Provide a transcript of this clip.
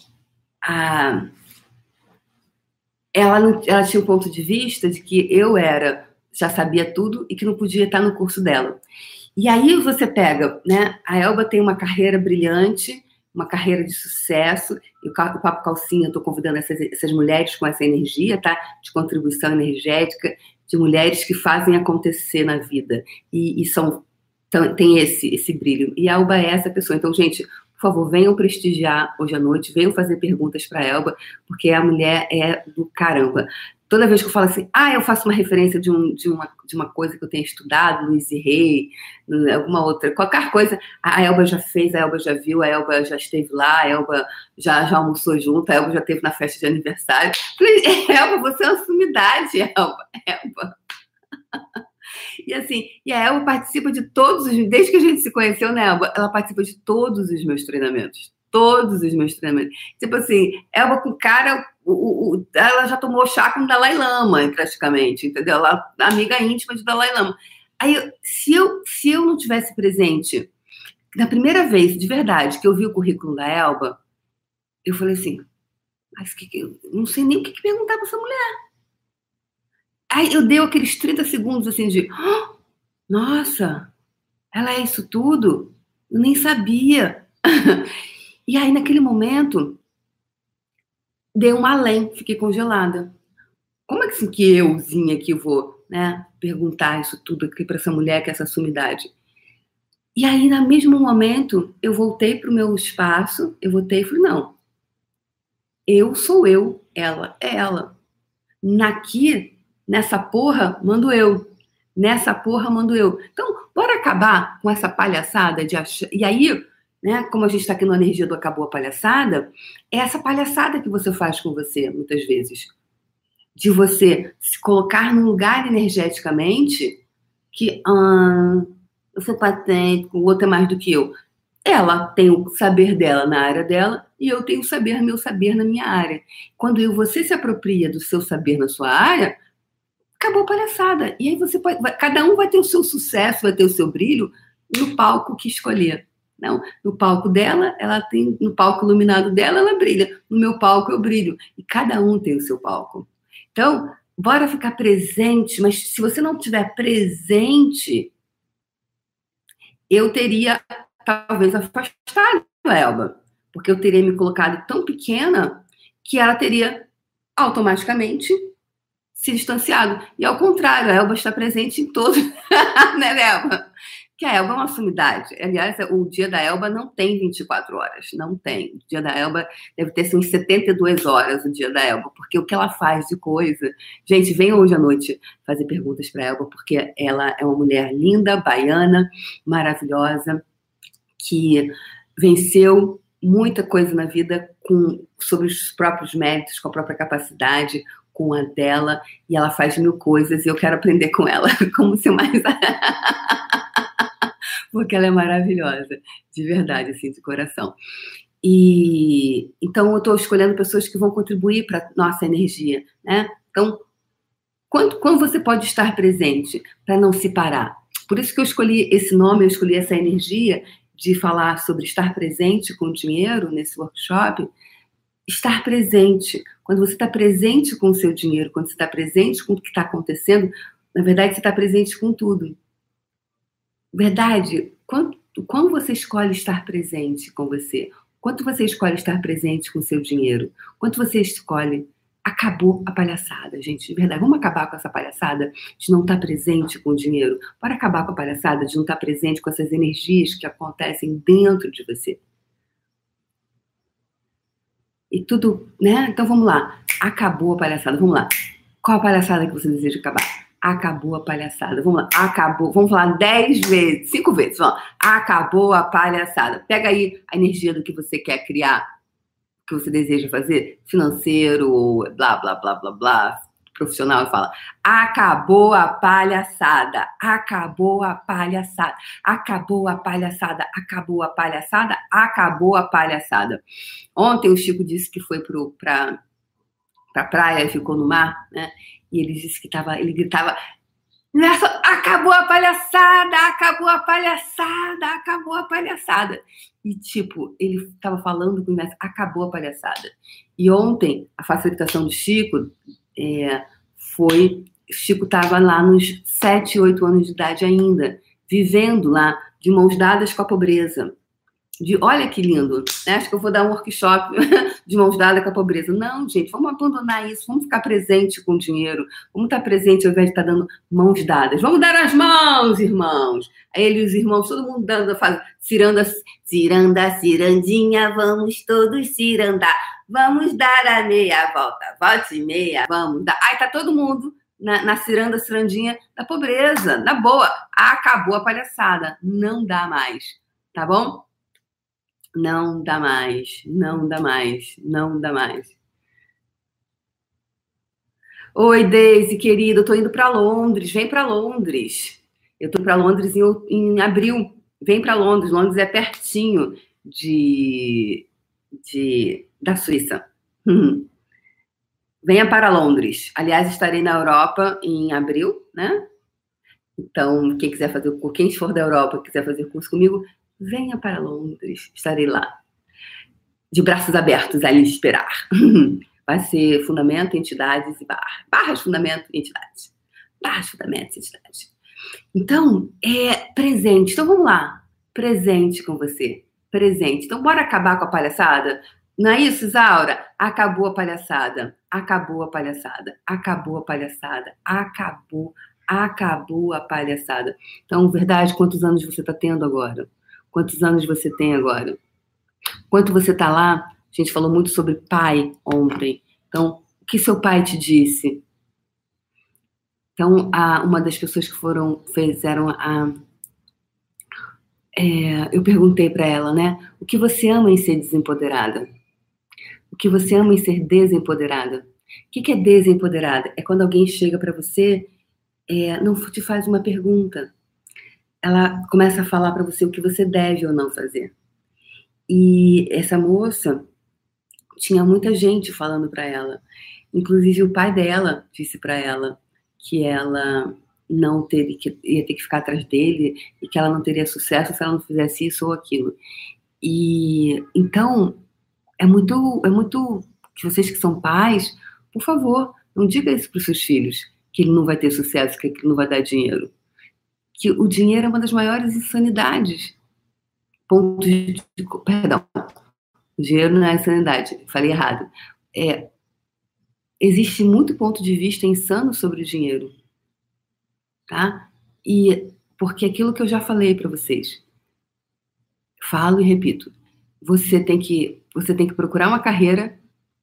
a, ela, ela tinha um ponto de vista de que eu era, já sabia tudo e que não podia estar no curso dela. E aí você pega, né? A Elba tem uma carreira brilhante, uma carreira de sucesso. E o Papo Calcinha, eu estou convidando essas, essas mulheres com essa energia, tá? De contribuição energética, de mulheres que fazem acontecer na vida. E, e são tem esse, esse brilho. E a Alba é essa pessoa. Então, gente, por favor, venham prestigiar hoje à noite, venham fazer perguntas para Elba, porque a mulher é do caramba toda vez que eu falo assim, ah, eu faço uma referência de, um, de, uma, de uma coisa que eu tenho estudado, Luiz e Rei, alguma outra, qualquer coisa, a Elba já fez, a Elba já viu, a Elba já esteve lá, a Elba já, já almoçou junto, a Elba já esteve na festa de aniversário. Falei, Elba, você é uma sumidade, Elba, Elba. E assim, e a Elba participa de todos os, desde que a gente se conheceu, né, Elba? Ela participa de todos os meus treinamentos todos os meus treinamentos. Tipo assim, Elba com cara, o, o, ela já tomou chá com o Dalai Lama, praticamente, entendeu? Ela amiga íntima de Dalai Lama. Aí, se eu, se eu não tivesse presente, na primeira vez, de verdade, que eu vi o currículo da Elba, eu falei assim, mas que, que não sei nem o que, que perguntar para essa mulher. Aí eu dei aqueles 30 segundos assim de, oh, nossa, ela é isso tudo? Eu nem sabia. E aí, naquele momento, deu um além, fiquei congelada. Como é que, assim, que euzinha aqui vou né, perguntar isso tudo aqui para essa mulher, que é essa sumidade? E aí, no mesmo momento, eu voltei para o meu espaço, eu voltei e falei, não, eu sou eu, ela é ela. Naqui, nessa porra, mando eu. Nessa porra, mando eu. Então, bora acabar com essa palhaçada de achar. E aí, né? Como a gente está aqui na energia do acabou a palhaçada, é essa palhaçada que você faz com você, muitas vezes. De você se colocar num lugar energeticamente que ah, eu sou patente, o outro é mais do que eu. Ela tem o saber dela na área dela e eu tenho o saber, meu saber na minha área. Quando eu, você se apropria do seu saber na sua área, acabou a palhaçada. E aí você pode. Cada um vai ter o seu sucesso, vai ter o seu brilho no palco que escolher. Não, no palco dela, ela tem, no palco iluminado dela, ela brilha. No meu palco eu brilho. E cada um tem o seu palco. Então, bora ficar presente, mas se você não tiver presente, eu teria talvez afastado a Elba, porque eu teria me colocado tão pequena que ela teria automaticamente se distanciado. E ao contrário, a Elba está presente em todo, né, Elba? que a Elba é uma sumidade. Aliás, o dia da Elba não tem 24 horas, não tem. O dia da Elba deve ter assim, uns 72 horas o dia da Elba, porque o que ela faz de coisa. Gente, venham hoje à noite fazer perguntas para a Elba, porque ela é uma mulher linda, baiana, maravilhosa, que venceu muita coisa na vida com, sobre os próprios méritos, com a própria capacidade, com a dela, e ela faz mil coisas, e eu quero aprender com ela, como se mais. porque ela é maravilhosa, de verdade, assim, de coração. E então eu estou escolhendo pessoas que vão contribuir para nossa energia, né? Então, quando, quando você pode estar presente para não se parar? Por isso que eu escolhi esse nome, eu escolhi essa energia de falar sobre estar presente com o dinheiro nesse workshop. Estar presente. Quando você está presente com o seu dinheiro, quando você está presente com o que está acontecendo, na verdade você está presente com tudo. Verdade, quanto, como você escolhe estar presente com você? Quanto você escolhe estar presente com o seu dinheiro? Quanto você escolhe? Acabou a palhaçada, gente, de verdade. Vamos acabar com essa palhaçada de não estar presente com o dinheiro. Bora acabar com a palhaçada de não estar presente com essas energias que acontecem dentro de você. E tudo, né? Então vamos lá. Acabou a palhaçada. Vamos lá. Qual a palhaçada que você deseja acabar? Acabou a palhaçada. Vamos lá. Acabou. Vamos falar dez vezes, cinco vezes. Vamos lá. Acabou a palhaçada. Pega aí a energia do que você quer criar, que você deseja fazer, financeiro, blá, blá, blá, blá, blá, profissional, e fala: acabou a palhaçada, acabou a palhaçada, acabou a palhaçada, acabou a palhaçada, acabou a palhaçada. Ontem o Chico disse que foi para pra praia e ficou no mar, né? E ele disse que tava, ele gritava: Nessa, acabou a palhaçada, acabou a palhaçada, acabou a palhaçada. E, tipo, ele estava falando com o acabou a palhaçada. E ontem, a facilitação do Chico é, foi. Chico estava lá nos 7, 8 anos de idade ainda, vivendo lá de mãos dadas com a pobreza. De olha que lindo, né? acho que eu vou dar um workshop de mãos dadas com a pobreza. Não, gente, vamos abandonar isso, vamos ficar presente com o dinheiro, vamos estar presente ao invés de estar dando mãos dadas. Vamos dar as mãos, irmãos. Ele os irmãos, todo mundo dando, faz, ciranda, ciranda, cirandinha, vamos todos cirandar. Vamos dar a meia volta, volte meia, vamos dar. Aí tá todo mundo na, na ciranda, cirandinha da pobreza, na boa. Acabou a palhaçada, não dá mais, tá bom? Não dá mais, não dá mais, não dá mais. Oi, Deise, querida, eu tô indo para Londres. Vem para Londres. Eu tô para Londres em, em, abril. Vem para Londres. Londres é pertinho de, de da Suíça. Venha para Londres. Aliás, estarei na Europa em abril, né? Então, quem quiser fazer o quem for da Europa, quiser fazer curso comigo, venha para Londres, estarei lá. De braços abertos a lhe esperar. Vai ser fundamento, entidades e barra. Barras, fundamento entidades. Barras, fundamentos e entidades. Então, é presente. Então, vamos lá. Presente com você. Presente. Então, bora acabar com a palhaçada? Não é isso, Isaura? Acabou a palhaçada. Acabou a palhaçada. Acabou a palhaçada. Acabou. Acabou a palhaçada. Então, verdade, quantos anos você está tendo agora? Quantos anos você tem agora? Quanto você está lá? A gente falou muito sobre pai ontem. Então, o que seu pai te disse? Então, a, uma das pessoas que foram fizeram a é, eu perguntei para ela, né? O que você ama em ser desempoderada? O que você ama em ser desempoderada? O que, que é desempoderada? É quando alguém chega para você, é, não te faz uma pergunta, ela começa a falar para você o que você deve ou não fazer. E essa moça tinha muita gente falando para ela. Inclusive o pai dela disse para ela que ela não teve que ia ter que ficar atrás dele e que ela não teria sucesso se ela não fizesse isso ou aquilo. E então é muito é muito que vocês que são pais, por favor, não diga isso para os seus filhos que ele não vai ter sucesso, que ele não vai dar dinheiro que o dinheiro é uma das maiores insanidades. Ponto de, perdão, o dinheiro não é insanidade, falei errado. É, existe muito ponto de vista insano sobre o dinheiro, tá? E porque aquilo que eu já falei para vocês, falo e repito, você tem que você tem que procurar uma carreira